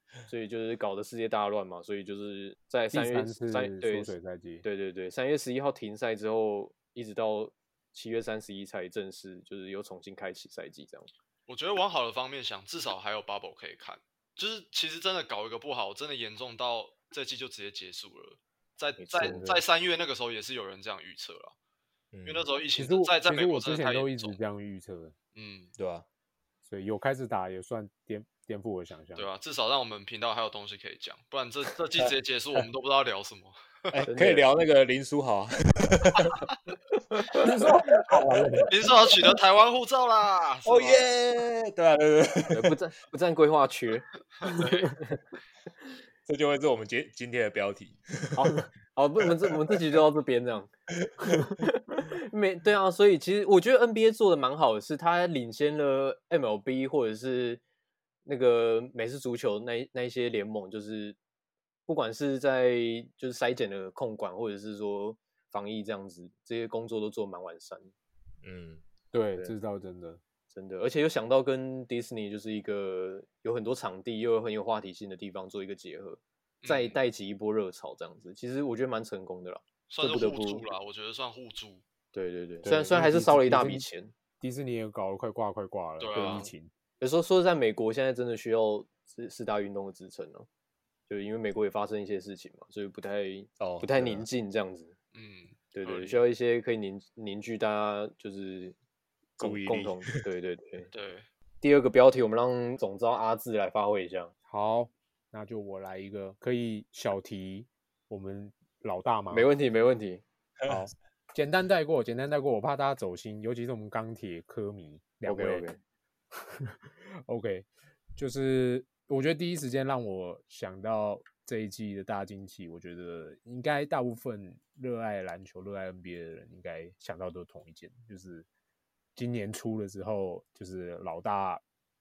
所以就是搞得世界大乱嘛。所以就是在第三月三次三对缩水赛季，对对对，三月十一号停赛之后，一直到七月三十一才正式就是又重新开启赛季这样。我觉得往好的方面想，至少还有 bubble 可以看。就是其实真的搞一个不好，真的严重到这季就直接结束了。在没在错在三月那个时候也是有人这样预测了，嗯因为那时候疫其情实我在在其美实国我真之的太前都一严直重这。样预测的，嗯，对啊 吧、所以有开始打也算颠颠覆我的想象。对啊，至少让我们频道还有东西可以讲，不然这这季直接结束，我们都不知道聊什 么。哎、真可以的聊那个林书豪啊，你说好玩了，林书豪取得台湾护照啦！是 哦吗！耶， 对啊，对对对，对呃不占不占规划缺，这就会是我们今今天的标题。 好，好，哦不，我们这我们自己就到这边这样。 没对啊，所以其实我觉得 NBA 做的蛮好的，是它领先了 MLB 或者是那个美式足球那一那一些联盟，就是不管是在就是筛检的控管，或者是说防疫这样子，这些工作都做得蛮完善的，嗯， 对，对这倒真的。真的。而且又想到跟 Disney 就是一个有很多场地又很有话题性的地方做一个结合，再嗯带起一波热潮这样子，其实我觉得蛮成功的啦。算这是不得互助不啦，我觉得算互助。对对对，对虽然虽然因为还是迪烧士了一大迪士笔尼钱，迪士尼也搞得快挂快挂了，对对啊疫情，有时候说是在美国现在真的需要四四大运动的支撑了、就因为美国也发生一些事情嘛，所以不太哦不太对啊哦宁静这样子。嗯，对合对，理需要一些可以凝凝聚大家就是共注意共力同。对 对对。对，第二个标题，我们让总招阿志来发挥一下。好，那就我来一个，可以小题，我们老大嘛，没问题，没问题。哦好，简单带过，简单带过，我怕大家走心，尤其是我们钢铁科迷两 OK 位。 OK。 OK，就是我觉得第一时间让我想到这一季的大惊喜，我觉得应该大部分热爱篮球、热爱 NBA 的人应该想到都是同一件，就是今年初的时候，就是老大